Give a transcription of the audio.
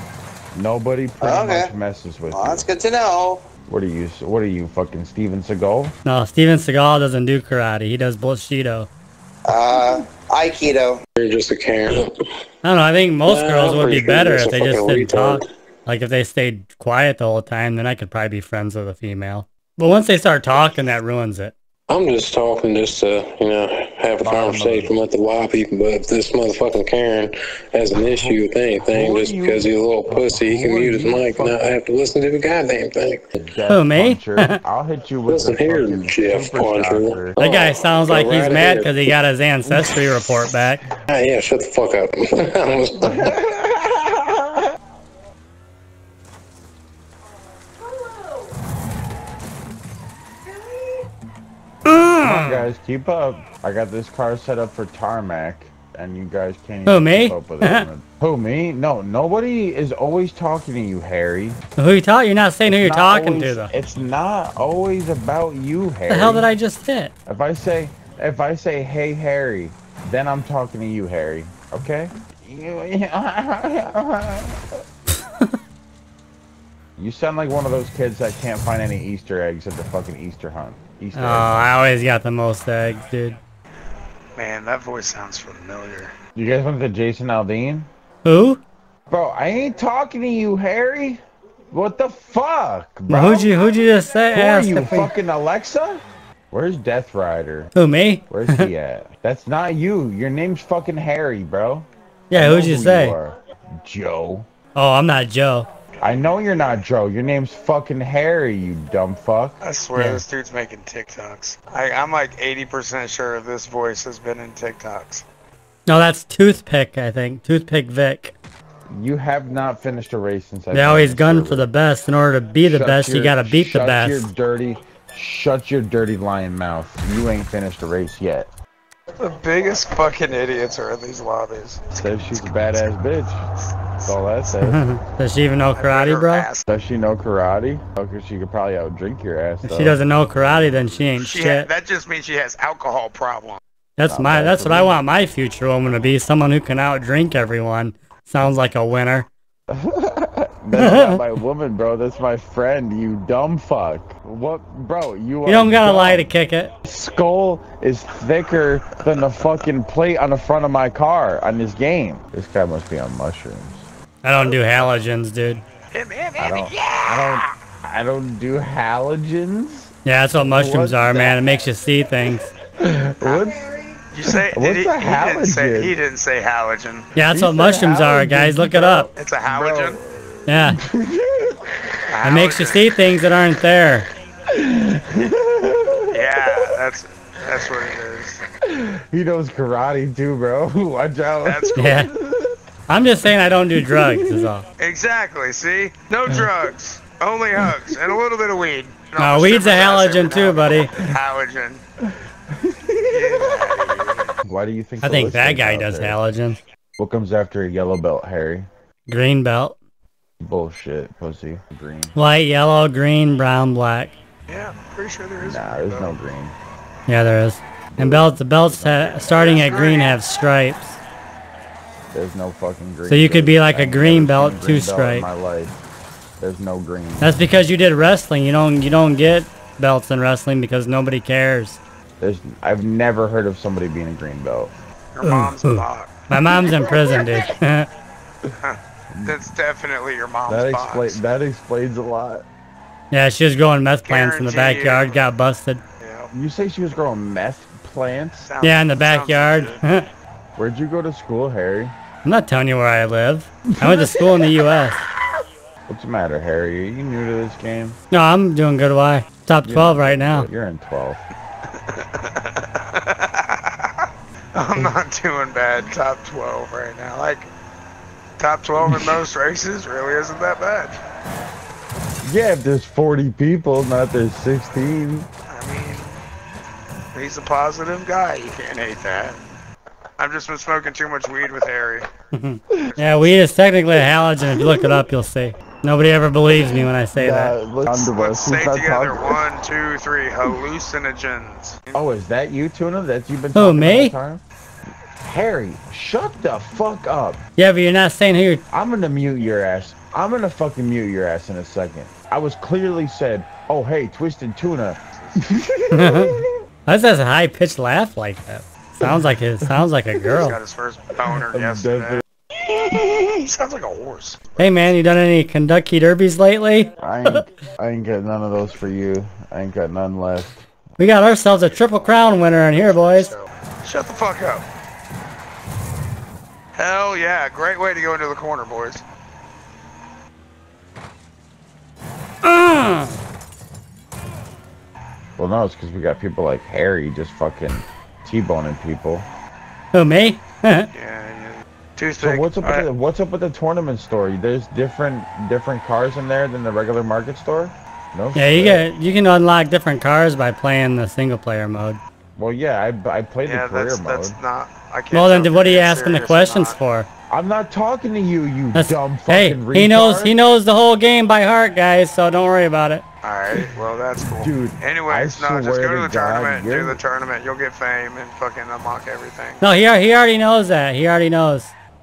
Nobody pretty Okay. much messes with Well, you. that's good to know. What are you? What are you, fucking Steven Seagal? No, Steven Seagal doesn't do karate. He does Bushido. Uh, Aikido. You're just a Karen. I don't know. I think most Yeah, girls would be sure better if they just didn't retard. talk. Like if they stayed quiet the whole time, then I could probably be friends with a female. But once they start talking, that ruins it. I I'm just talking just to, you know, have a conversation with the white people, but this motherfucking Karen has an issue with anything, Who are just because he's a little pussy, he can mute his mic and not have to listen to the goddamn thing. Death Who, me? I'll hit you with Listen the here, fucking Jeff super Puncher. That guy Oh, sounds like he's right mad because he got his ancestry report back. Ah, yeah, shut the fuck up. guys, keep up. I got this car set up for tarmac, and you guys can't Who, even me? keep up with it. Who, me? No, nobody is always talking to you, Harry. Who you talking? You're not saying who you're talking always- to though. It's not always about you, Harry. What the hell did I just hit? If I say, if I say, hey, Harry, then I'm talking to you, Harry. Okay? you sound like one of those kids that can't find any Easter eggs at the fucking Easter hunt. Easter Oh, eggs. I always got the most eggs, dude. Man, that voice sounds familiar. You guys went to Jason Aldean? Who? Bro, I ain't talking to you, Harry. What the fuck, bro? Who'd you Who'd you just say? Who are ask you, if fucking Alexa? Where's Death Rider? Who me? Where's he at? That's not you. Your name's fucking Harry, bro. Yeah, who'd you who say? are. Joe. Oh, I'm not Joe. I know you're not Joe. Your name's fucking Harry, you dumb fuck. I swear Yeah. this dude's making TikToks. I, I'm like 80% sure this voice has been in TikToks. No, that's Toothpick. I think Toothpick Vic. You have not finished a race since I They always gun for the best. In order to be the Shut best, you gotta beat the best. shut best. your dirty, shut your dirty lion mouth. You ain't finished a race yet. The biggest fucking idiots are in these lobbies. Says she's a badass bitch. That's all that says. Does she even know karate, bro? ass- Does she know karate? Okay, she could probably outdrink your ass. If though. she doesn't know karate, then she ain't She ha- shit. that just means she has alcohol problem. That's Not my. That's for what I want my future woman to be. Someone who can outdrink everyone. Sounds like a winner. That's not my woman, bro. That's my friend. You dumb fuck. What, bro? You. You don't gotta dumb. lie to kick it. Skull is thicker than the fucking plate on the front of my car on this game. This guy must be on mushrooms. I don't do halogens, dude. Him, him, I don't. I don't. I don't do halogens. Yeah, that's what mushrooms What's are, man. It makes you see things. What's You say What's did he, a he didn't say halogen? he didn't say halogen. Yeah, that's You what said mushrooms are, guys. Look it up. It's a halogen. Yeah, A it makes you see things that aren't there. Yeah, that's that's what it is. he knows karate too, bro. Watch out. That's cool. Yeah. I'm just saying I don't do drugs, is all. Exactly. See, no drugs, only hugs, and a little bit of weed. No, almost weed's a halogen too, buddy. Halogen. Yeah. Why do you think? I think that guy does there- halogen. What comes after a yellow belt, Harry? Green belt. Bullshit, pussy. Green. White, yellow, green, brown, black. Yeah, pretty sure there is. Nah, there's though. no green. Yeah, there is. And belts, the belts ha- starting at green have stripes. There's no fucking green. So you could be like a I've green belt, seen a two green belt stripe. In my life, there's no green. That's because you did wrestling. You don't you don't get belts in wrestling because nobody cares. There's. I've never heard of somebody being a green belt. Your mom's box. My mom's in prison, dude. That's definitely your mom's That box. explains. That explains a lot. yeah, she was growing meth plants in the Guarantee you. backyard, got busted. Yeah. You say she was growing meth plants? Sounds- Yeah, in the backyard. Where'd you go to school, Harry? I'm not telling you where I live. I went to school in the U.S. What's the matter, Harry? Are you new to this game? No, I'm doing good. Why? Top 12 right now. You're in 12. I'm not doing bad. Top 12 right now. Like, top 12 in most races really isn't that bad. Yeah, if there's 40 people, not there's 16. I mean, he's a positive guy. You can't hate that. I've just been smoking too much weed with Harry. Yeah, weed is technically a halogen. If you look it up, you'll see. Nobody ever believes me when I say Yeah, that. let's, Let's say together. talking- One, two, three. Hallucinogens. Oh, is that you, Tuna? That you've been Who, talking me? the whole time? Harry, shut the fuck up. Yeah, but you're not saying who you're. I'm gonna mute your ass. I'm gonna fucking mute your ass in a second. I was clearly said, oh hey, Twisted Tuna. Why does that a high pitched laugh like that? Sounds like it. Sounds like a He's got his first boner I'm yesterday. he sounds like a horse. Hey man, you done any Kentucky Derbies lately? I ain't, I ain't got none of those for you. I ain't got none left. We got ourselves a triple crown winner in here, boys. Shut the fuck up. Hell yeah, great way to go into the corner, boys. Uh, Well, no, it's because we got people like Harry just fucking T-boning people. who, me? Yeah, yeah. Too So what's up? I- With the, what's up with the tournament store? There's different different cars in there than the regular market store. No. yeah, you get you can unlock different cars by playing the single player mode. Well, yeah, I, I played yeah, the career that's mode. that's not. I can't. Well, then what are you asking the questions not. for? I'm not talking to you, you That's- dumb hey, fucking he knows he knows the whole game by heart, guys. So don't worry about it. All right, well that's cool. Dude, Anyways, I no, just go to to the God, tournament, do you're- the tournament. You'll get fame and fucking unlock everything. No, he he already knows that. He already knows.